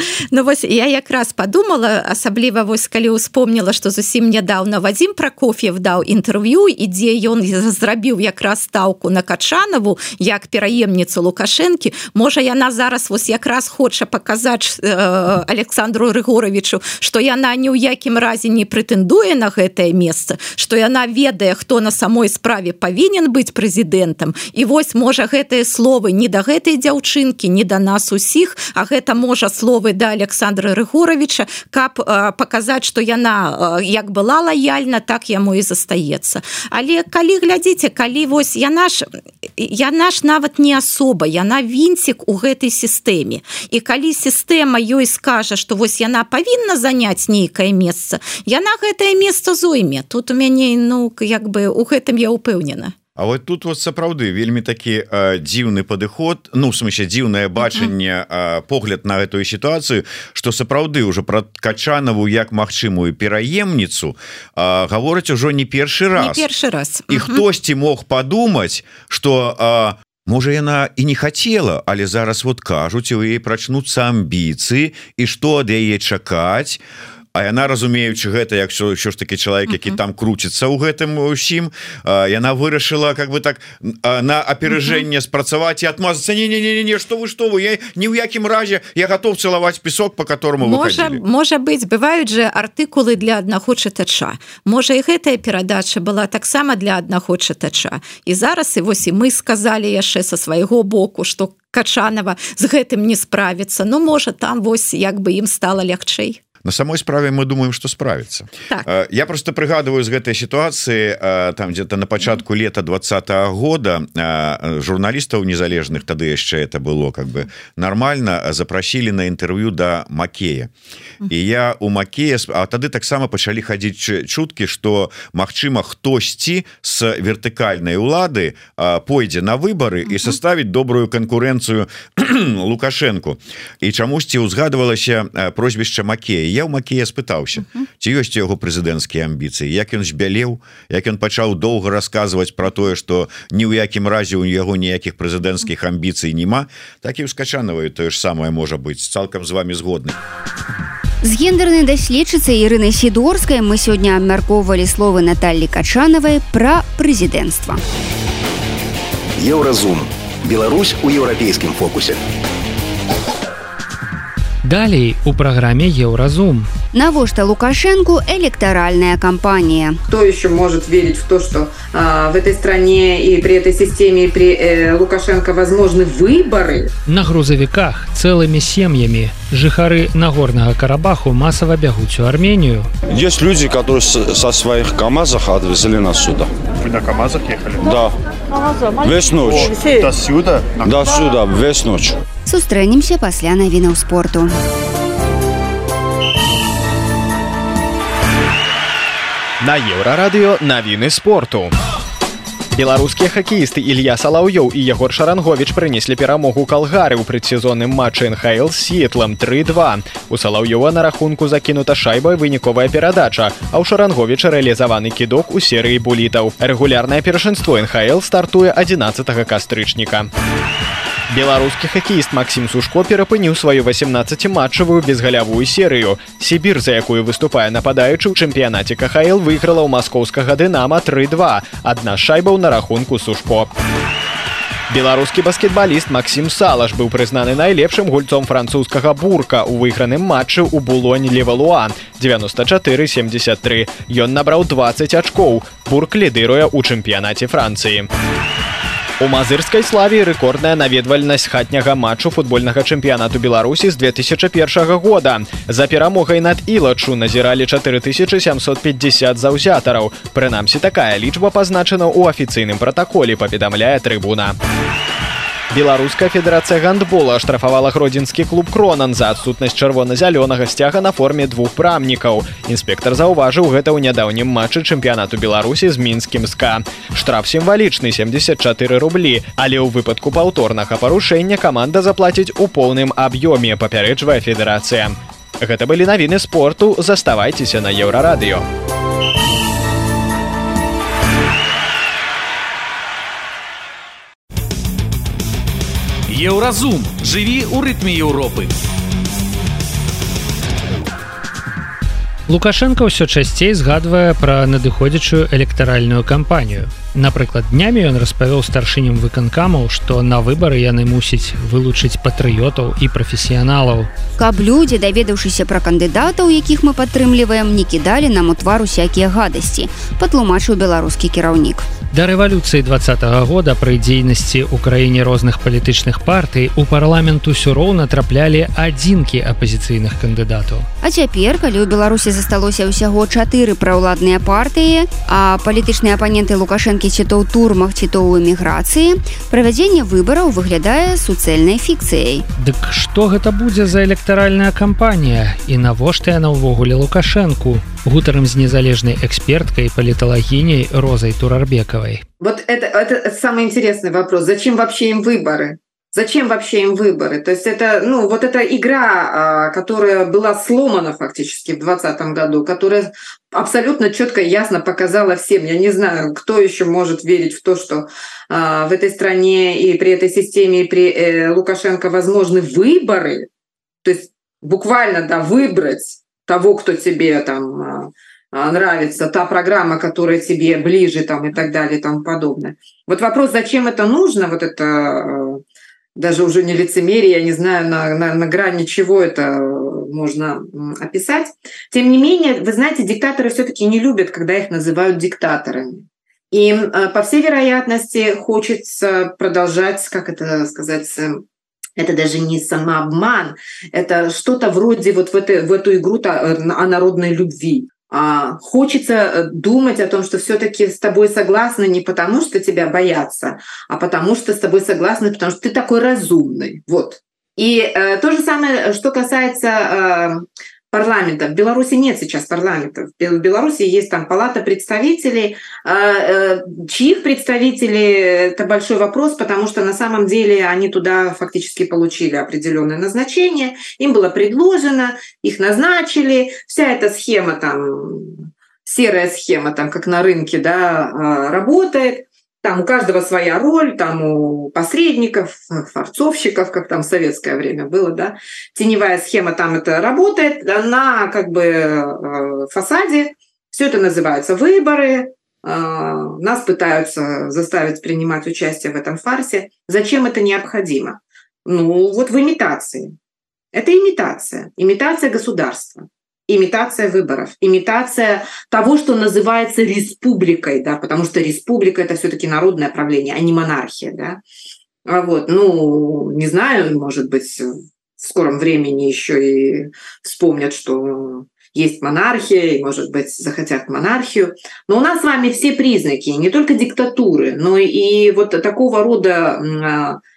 Ну вось я якраз подумала асабліва вось калі успомніла что зусім нядаўна Вадзім прокоф'ев даў інтэрв'ю ідзе ён зрабіў якраз стаўку на качанаву як пераемніцу лукашэнкі можа яна зараз вось якраз хоча паказаць э, Александру рыгоровичу что яна ні ў якім разе не прэтэндуе на гэтае месца что яна ведае хто на самой справе павінен быць прэзідэнтам і вось можа гэтыя словы не да гэтай дзяўчынкі не да нас усіх а гэта можа слово словы да Александра Рыгоровича каб показаць что яна як была лояльна так яму і застаецца. Але калі глядзіце калі вось яна ж яна ж нават не асоба яна вінцік у гэтай сістэме. І калі сістэма ёй скажа что вось яна павінна заняць нейкае месца яна гэтае месца зойме. Тут у мяне ну як бы у гэтым я упэўнена А вот тут вот сапраўды вельмі такі дзіўны падыход. Ну смысле дзіўнае бачанне погляд на эту сітуацыю что сапраўды уже про качанаву як магчымую пераемніцу гавораць ужо не першы раз. не першы раз. І хтосьці мог падумаць что Можа яна і не хацела але зараз вот кажуць у яе прачнуцца амбіцыі і што ад яе чакаць А яна разумеючы гэта як що ўсё ж таки чалавек які там круціцца ў гэтым усім яна вырашыла как бы так на апережэнне спрацаваць і адмазацца. Не не не не что вы что вы я ні ў якім разе я готов цалаваць песок по которому можа можа быть бываюць же артыкулы для аднаго чытача. Можа і гэтая перадача была таксама для аднаго чытача. І зараз і вось і мы сказали яшчэ со свайго боку что качанова з гэтым не справіцца. Ну можа там вось як бы ім стала лягчэй на самой справе мы думаем что справится. Так. я просто прыгадываю з гэтай ситуации там где-то на початку лета двадцатого года журналістаў незалежных тады яшчэ это было как бы нормально запрасілі на інтерв'ю до Макея. І я у Макея А тады таксама пачалі хадзіць чуткі что Мачыма хтосьці с вертыкальнай улады пойдзе на выборы і составіць добрую конкуренцию лукашенко. І чамусьці узгадывалася прозвішча Макея я ў Макея спытаўся ці ёсць яго прэзідэнцкія амбіцыі як ён збялеў як ён пачаў доўга расказваць про тое что ні ў якім разе у яго ніякіх прэзідэнцкіх амбіцый няма так і ўскачанаваю тое ж самае можа быць цалкам з вами згодны. З гендернай даследчыцай Ірыны сідорскай мы сёння абмяркоўвалі словы Наталлі качанавай пра прэзідэнцтва. Еўразум. Беларусь у еўрапейскім фокусе Далей у праграме Еўразум. Навошта Лукашенку электоральная кампания? Кто еще может верить в то, что а, в этой стране и при этой системе и при э, Лукашенко возможны выборы? На грузовиках целыми семьями жыхары Нагорного Карабаху массово бегут в Армению. Есть люди, которые со своих КАМАЗов отвезли нас сюда. Вы на КАМАЗах ехали? Да. Весь ночь. До сюда? До сюда, весь ночь. Сустрэнемся пасля навінаў спорту. На еўрарадыё навіны спорту. Беларускія хакеісты Ілья Салаўёў і Ягор Шарангович прынеслі перамогу калгары ў предсезонным матчы НХЛ сетлам 32. У Салаўёва на рахунку закінута шайба выніковая перадача, а ў Шаранговіча рэалізаваны кідок у серыі булітаў. Рэгулярнае першынство НХЛ стартуе 11 кастрычніка. Беларускі хакеіст Максім Сушко перапыніў сваю 18матчавую безгалявую серыю. Сібір, за якую выступае нападаючы ў чэмпіянаце КХл выйграла ў маскоўскага дынама 3-2. Адна шайбаў на рахунку Сушко. Беларускі баскетбаліст Максім Салаш быў прызнаны найлепшым гульцом французскага бурка ў выйграным матчы ў булоне Левалуан 94-73. Ён набраў 20 ачкоў. Бурк лідыруе ў чэмпіянаце Францыі. У мазырскай славе рэкордная наведвальнасць хатняга матчу футбольнага чэмпіянату беларусі з 2001 года. За перамогай над ілачу назіралі 4750 заўзятараў. Прынамсі такая лічба пазначана ў афіцыйным пратаколе паведамляе трыбуна Беларуская федерация гандбола аштрафавала гродзенскі клуб кронан за адсутнасць чырвона-зялёнага сцяга на форме двух прамнікаў. Інспектор заўважыў гэта ў нядаўнім матчы чэмпіянату Беларусі з мінскім ска. Штраф сімвалічны 74 рублі, але ў выпадку паўторнага парушэння каманда заплаціць у поўным аб'ёме, папярэджвае федэрацыя. Гэта былі навіны спорту, заставайцеся на еўрарадыё. Еўразум жыві ў рытме Еўропы. Лукашенко ўсё часцей згадвае пра надыходзячую электаральную кампанію. Напрыклад, днямі ён распавёў старшыням выканкамаў, што на выбары яны мусіць вылучыць патрыётаў і прафесіяналаў. Каб людзі, даведаўшыся пра кандыдатаў, якіх мы падтрымліваем, не кідалі нам у твар усякія гадасці, патлумачыў беларускі кіраўнік. Да рэвалюцыі два -го года пры дзейнасці ў краіне розных палітычных партый у парламент усё роўна траплялі адзінкі апазіцыйных кандыдатаў. А цяпер, калі ў Беларусі засталося ўсяго чатыры праўладныя партыі, а палітычныя апаненты Лукашэнкі ці то ў турмах ці то ў эміграцыі, правядзенне выбараў выглядае суцэльнай фікцыяй. Дык што гэта будзе за электаральная кампанія і навошта яна ўвогуле Лукашэнку? гутарам з незалежнай эксперткай паліталагіняй розай турарбекавай вот это это самый интересный вопрос зачем вообще им выборы зачем вообще им выборы то есть это ну вот эта игра которая была сломана фактически в двадцатом году которая абсолютно четко и ясно показала всем я не знаю кто еще может верить в то что в этой стране и при этой системе и при э, лукашенко возможны выборы то есть буквально да выбрать того, кто тебе там а, а, нравится, та программа, которая тебе ближе там и так далее и тому подобное. Вот вопрос, зачем это нужно, вот это а, даже уже не лицемерие, я не знаю, на, на, на грани чего это можно описать. Тем не менее, вы знаете, диктаторы все-таки не любят, когда их называют диктаторами. Им, по всей вероятности, хочется продолжать, как это сказать, это даже не самообман, это что-то вроде вот в, это, в эту игру о народной любви. А, хочется э, думать о том, что все-таки с тобой согласны не потому, что тебя боятся, а потому что с тобой согласны, потому что ты такой разумный. Вот. И э, то же самое, что касается э, парламента. В Беларуси нет сейчас парламента. В Беларуси есть там палата представителей. А, э, чьих представителей – это большой вопрос, потому что на самом деле они туда фактически получили определенное назначение. Им было предложено, их назначили. Вся эта схема там, серая схема, там, как на рынке, да, а, работает. Там у каждого своя роль, там у посредников, форцовщиков, как там в советское время было, да. Теневая схема там это работает, на как бы э, фасаде. Все это называется выборы. Э, нас пытаются заставить принимать участие в этом фарсе. Зачем это необходимо? Ну, вот в имитации. Это имитация. Имитация государства имитация выборов, имитация того, что называется республикой, да, потому что республика это все-таки народное правление, а не монархия, да. А вот, ну, не знаю, может быть, в скором времени еще и вспомнят, что есть монархия, и, может быть, захотят монархию. Но у нас с вами все признаки, не только диктатуры, но и вот такого рода а,